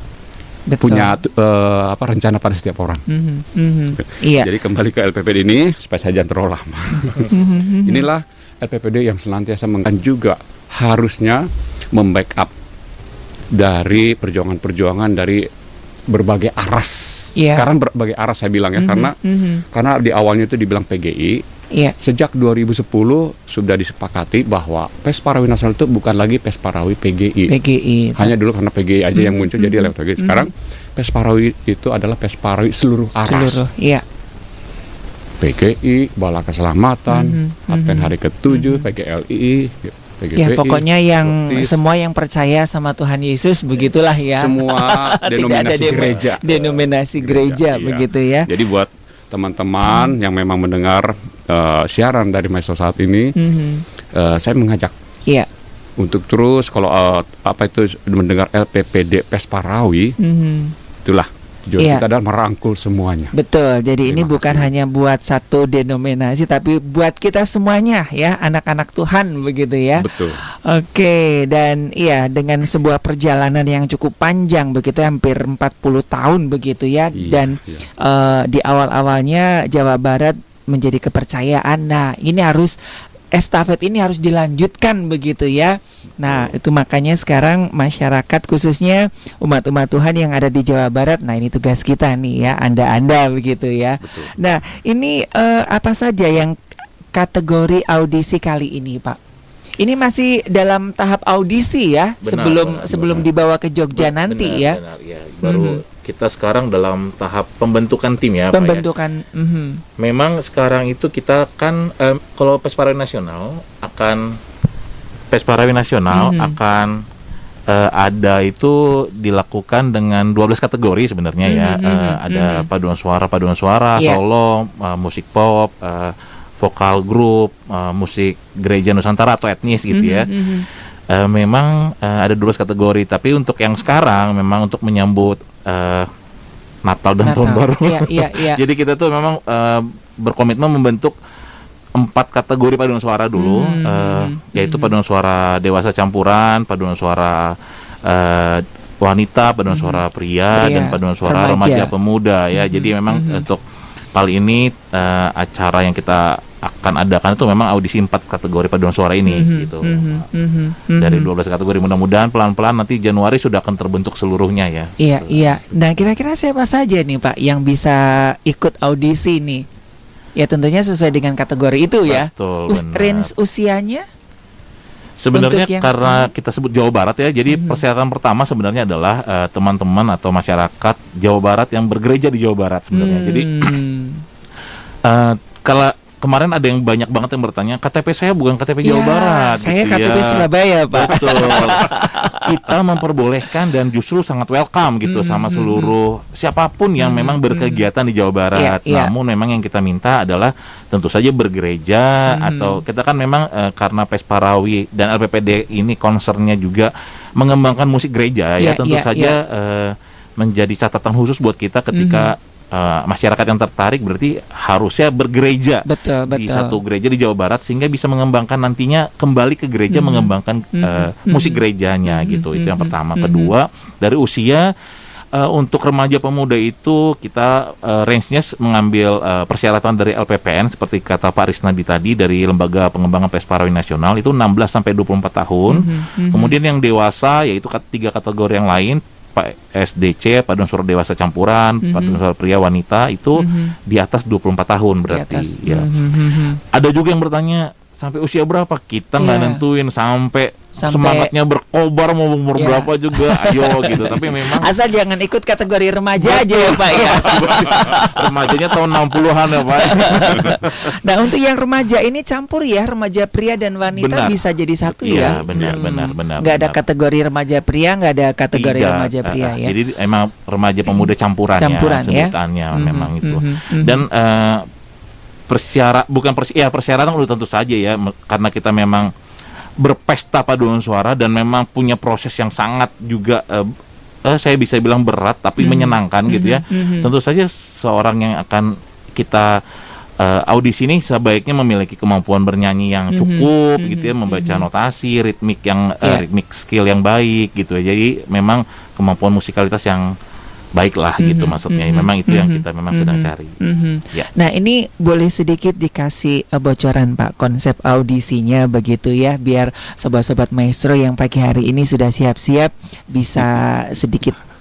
betul. punya eh, apa rencana pada setiap orang. Mhm, mhm. Iya. Jadi kembali ke LPPD ini supaya saya jangan terlalu lama. Mhm, mhm. Inilah LPPD yang senantiasa mengkan juga harusnya membackup dari perjuangan-perjuangan dari berbagai aras. Iya. Sekarang berbagai aras saya bilang ya Mhm, karena mhm. karena di awalnya itu dibilang PGI, Iya. sejak 2010 sudah disepakati bahwa Pesparawi Nasional itu bukan lagi Pesparawi PGI. PGI. Hanya dulu karena PGI aja yang muncul jadi mhm, lewat PGI. Sekarang Pesparawi itu adalah Pesparawi seluruh aras. seluruh. Iya. PGI, Bala Keselamatan, Mhm, Advent mhm, Hari Ketujuh, mhm. PGLI, PGPI, Ya pokoknya yang Baptis, semua yang percaya sama Tuhan Yesus begitulah ya. semua Tidak ada denominasi dem- gereja. Denominasi gereja, iya. begitu ya. Jadi buat teman-teman yang memang mendengar eh, siaran dari Maestro saat ini, Mhm. eh, saya mengajak Iya. untuk terus kalau eh, apa itu mendengar LPPD Pesparawi, Mhm. itulah tujuan Iya. kita adalah merangkul semuanya. Betul. Jadi ini Terima bukan kasih. hanya buat satu denominasi tapi buat kita semuanya ya, anak-anak Tuhan begitu ya. Betul. Oke, dan iya dengan sebuah perjalanan yang cukup panjang begitu hampir 40 tahun begitu ya Iya, dan iya. eh, di awal-awalnya Jawa Barat menjadi kepercayaan. Nah, ini harus estafet ini harus dilanjutkan begitu ya. Nah, itu makanya sekarang masyarakat khususnya umat-umat Tuhan yang ada di Jawa Barat, nah ini tugas kita nih ya, Anda-anda begitu ya. Betul. Nah, ini eh, apa saja yang kategori audisi kali ini, Pak? Ini masih dalam tahap audisi ya, Benar, sebelum benar, sebelum benar. dibawa ke Jogja nanti Benar, ya. benar, ya. Baru Mhm. Kita sekarang dalam tahap pembentukan tim ya, Pak ya. Pembentukan mhm. Memang sekarang itu kita kan em, kalau Pesparawi Nasional akan Pesparawi Nasional Mhm. akan eh, ada itu dilakukan dengan 12 kategori sebenarnya ya. Mhm, Eh, mhm, ada mhm. paduan suara, paduan suara, Iya. solo, eh, musik pop, eh, vokal grup, eh, musik gereja Nusantara atau etnis gitu ya. Mhm, mhm. Eh, memang eh, ada 12 kategori, tapi untuk yang sekarang memang untuk menyambut eh, Natal dan Tahun Natal. Baru. Iya, iya, iya. Jadi kita tuh memang eh, berkomitmen membentuk empat kategori paduan suara dulu, Hmm, eh, yaitu hmm. paduan suara dewasa campuran, paduan suara eh, wanita, paduan suara Pria, pria, dan paduan suara remaja. remaja, pemuda ya. Hmm, Jadi memang hmm. untuk kali ini eh, acara yang kita akan adakan itu memang audisi empat kategori paduan suara ini Mhm, gitu. mhm, mhm, mhm. Dari 12 kategori mudah-mudahan pelan-pelan nanti Januari sudah akan terbentuk seluruhnya ya. Iya, iya. Nah, kira-kira siapa saja nih, Pak, yang bisa ikut audisi nih? Ya tentunya sesuai dengan kategori itu ya. Betul, Us- benar. range usianya? Sebenarnya yang- karena kita sebut Jawa Barat ya, jadi Mhm. persyaratan pertama sebenarnya adalah eh, teman-teman atau masyarakat Jawa Barat yang bergereja di Jawa Barat sebenarnya. Jadi Hmm. eh, kalau kemarin ada yang banyak banget yang bertanya, KTP saya bukan KTP Jawa Ya, Barat. Saya gitu KTP ya. Surabaya, Pak. Betul. Kita memperbolehkan dan justru sangat welcome gitu Mhm, sama mhm. seluruh siapa pun yang Mhm, memang berkegiatan di Jawa Barat. Iya, iya. Namun memang yang kita minta adalah tentu saja bergereja Mhm. atau kita kan memang eh, karena Pesparawi dan LPPD ini concernnya juga mengembangkan musik gereja Iya, ya tentu iya, saja eh, menjadi catatan khusus buat kita ketika Mhm. Eh, masyarakat yang tertarik berarti harusnya bergereja Betul, betul. di satu gereja di Jawa Barat sehingga bisa mengembangkan nantinya kembali ke gereja Mhm. mengembangkan Mhm. eh, Mhm. musik gerejanya Mhm. gitu itu yang Mhm. pertama Mhm. kedua dari usia eh, untuk remaja pemuda itu kita eh, range-nya mengambil eh, persyaratan dari LPPN seperti kata Pak Risnadi tadi dari Lembaga Pengembangan Pesparawi Nasional itu 16 sampai 24 tahun Mhm, mhm. kemudian yang dewasa yaitu tiga kategori yang lain Pak SDC paduan suara dewasa campuran Mhm. paduan suara pria wanita itu Mhm. di atas 24 tahun Di berarti atas. ya Mhm, mhm. ada juga yang bertanya sampai usia berapa kita nggak Iya. nentuin sampai, Sampai- semangatnya berkobar mau umur Iya. berapa juga ayo gitu tapi memang Asal jangan ikut kategori remaja aja ya, Pak ya. remajanya tahun 60-an ya Pak Nah, untuk yang remaja ini campur ya, remaja pria dan wanita Benar. bisa jadi satu Iya, ya. benar, benar, benar, Nggak ada kategori remaja pria, nggak ada kategori Tidak, remaja eh, pria eh, ya. jadi emang remaja pemuda campuran, Campuran, ya. ya sebutannya Mhm, memang itu mhm, mhm. dan eh, persyarat bukan pers ya persyaratan udah tentu saja ya karena kita memang berpesta paduan suara dan memang punya proses yang sangat juga eh, eh, saya bisa bilang berat tapi Mhm, menyenangkan gitu ya mhm, mhm. tentu saja seorang yang akan kita eh, audisi ini sebaiknya memiliki kemampuan bernyanyi yang Mhm, cukup mhm, gitu ya membaca mhm. notasi ritmik yang eh, Iya. ritmik skill yang baik gitu ya jadi memang kemampuan musikalitas yang baik lah gitu Mhm, maksudnya. mhm, memang itu yang mhm, kita memang sedang mhm, cari. mhm. Ya. Nah ini boleh sedikit dikasih eh, bocoran Pak konsep audisinya begitu ya biar sobat-sobat maestro yang pagi hari ini sudah siap-siap bisa sedikit